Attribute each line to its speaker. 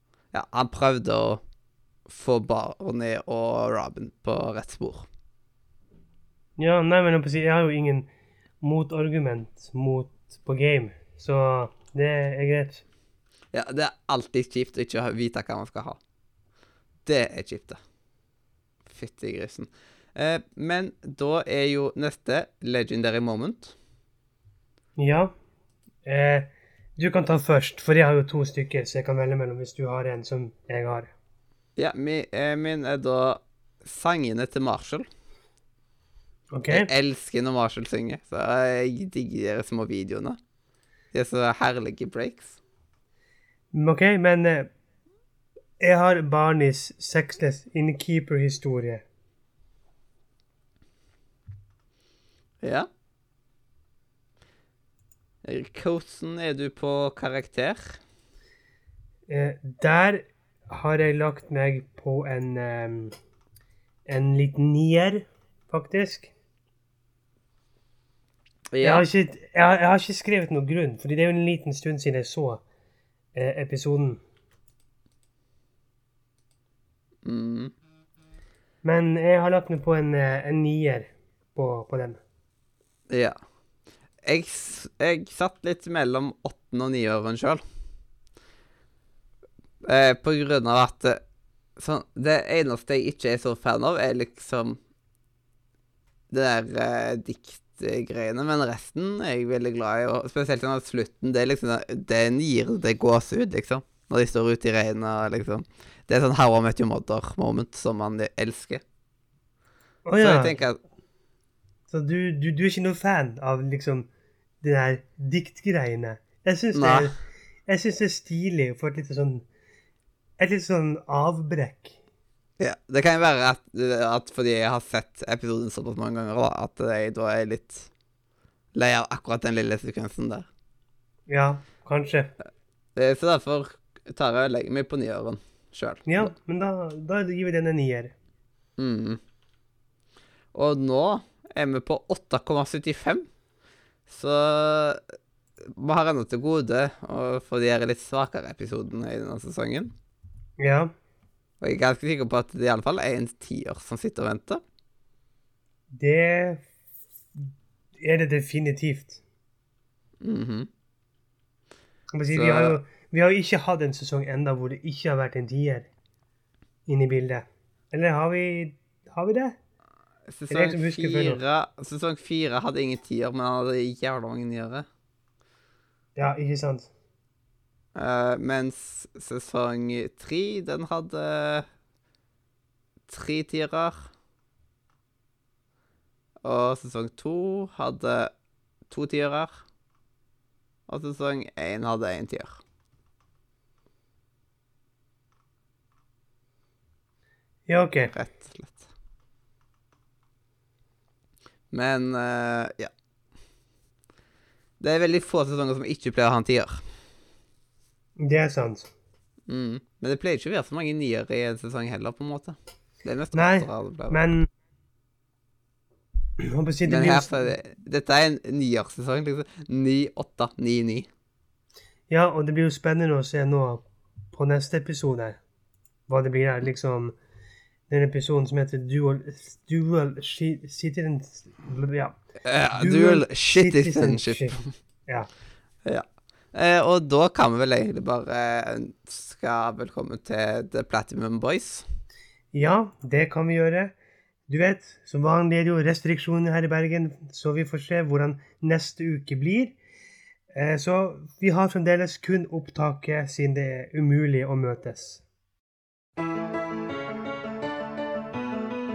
Speaker 1: Ja, han prøvde å få Barney og Robin på rett spor.
Speaker 2: Ja, nei, men jeg, har jo ingen motargument mot på game, så det er greit.
Speaker 1: Ja, det er alltid kjipt å ikke vite hva man skal ha. Det er kjipt, det. Fytti grisen. Eh, men da er jo neste legendary moment.
Speaker 2: Ja. Eh, du kan ta først, for jeg har jo to stykker, så jeg kan velge mellom hvis du har en som jeg har.
Speaker 1: Ja, min, eh, min er da sangene til Marshall.
Speaker 2: OK?
Speaker 1: Jeg elsker når Marshall synger, så jeg digger de små videoene. De er så herlige breaks.
Speaker 2: OK, men eh, jeg har Barneys Sexless Innkeeper-historie.
Speaker 1: Ja. Hvordan er du på karakter?
Speaker 2: Eh, der har jeg lagt meg på en um, en liten nier, faktisk. Jeg, har ikke, jeg, har, jeg har ikke skrevet noen grunn, fordi det er jo en liten stund siden jeg så eh, episoden.
Speaker 1: Mm.
Speaker 2: Men jeg har lagt meg på en, eh, en nier på, på den.
Speaker 1: Ja. Jeg, jeg satt litt mellom åttende og niåren sjøl. Eh, på grunn av at eh, sånn, Det eneste jeg ikke er så fan av, er liksom det der eh, diktgreiene. Men resten er jeg veldig glad i. Og spesielt den slutten. Det er liksom Den gir det gåsehud, liksom. Når de står ute i regnet, liksom. Det er sånn How I Met Your Mother-moment som man elsker.
Speaker 2: Å
Speaker 1: Så jeg tenker at
Speaker 2: så du, du, du er ikke noen fan av liksom de der diktgreiene? Jeg syns det, det er stilig å få et lite sånn et litt sånn avbrekk.
Speaker 1: Ja, Det kan jo være at, at fordi jeg har sett episoden såpass mange ganger, da, at jeg da er litt lei av akkurat den lille sekvensen der.
Speaker 2: Ja, kanskje.
Speaker 1: Eh, Så derfor tar jeg og legger meg på nieren sjøl.
Speaker 2: Ja, men da, da gir vi den en nier.
Speaker 1: Mm. Og nå er vi på 8,75, så vi har ennå til gode å få de her litt svakere episodene i denne sesongen.
Speaker 2: Ja.
Speaker 1: Og jeg er ganske sikker på at det i alle fall er en tier som sitter og venter.
Speaker 2: Det er det definitivt. Mm -hmm. si, vi, har jo, vi har jo ikke hatt en sesong enda hvor det ikke har vært en tier inne i bildet. Eller har vi, har vi det?
Speaker 1: Sesong fire, sesong fire hadde ingen tier, men hadde jævla mange nyere.
Speaker 2: Ja, ikke sant?
Speaker 1: Eh, mens sesong tre, den hadde tre tierer, Og sesong to hadde to tierer, Og sesong én hadde én tier.
Speaker 2: Ja, OK.
Speaker 1: Rett og slett. Men uh, ja. Det er veldig få sesonger som ikke pleier å ha en tier.
Speaker 2: Det er sant.
Speaker 1: Mm. Men det pleier ikke å være så mange niere i en sesong heller, på en måte. Det er mest
Speaker 2: Nei,
Speaker 1: det.
Speaker 2: Men si det
Speaker 1: Men her er det, dette er en niersesong, liksom. 9, 8, 9, 9.
Speaker 2: Ja, og det blir jo spennende å se nå på neste episode hva det blir der. Liksom den episoden som heter Dual, dual Citizenship. Ja.
Speaker 1: Uh,
Speaker 2: Dual
Speaker 1: dual citizenship.
Speaker 2: citizenship. Ja.
Speaker 1: Ja. Eh, og da kan vi vel egentlig bare ønske velkommen til The Platinum Boys.
Speaker 2: ja, det kan vi gjøre. Du vet, som vanlig er det jo restriksjoner her i Bergen, så vi får se hvordan neste uke blir. Eh, Så vi har fremdeles kun opptaket siden det er umulig å møtes.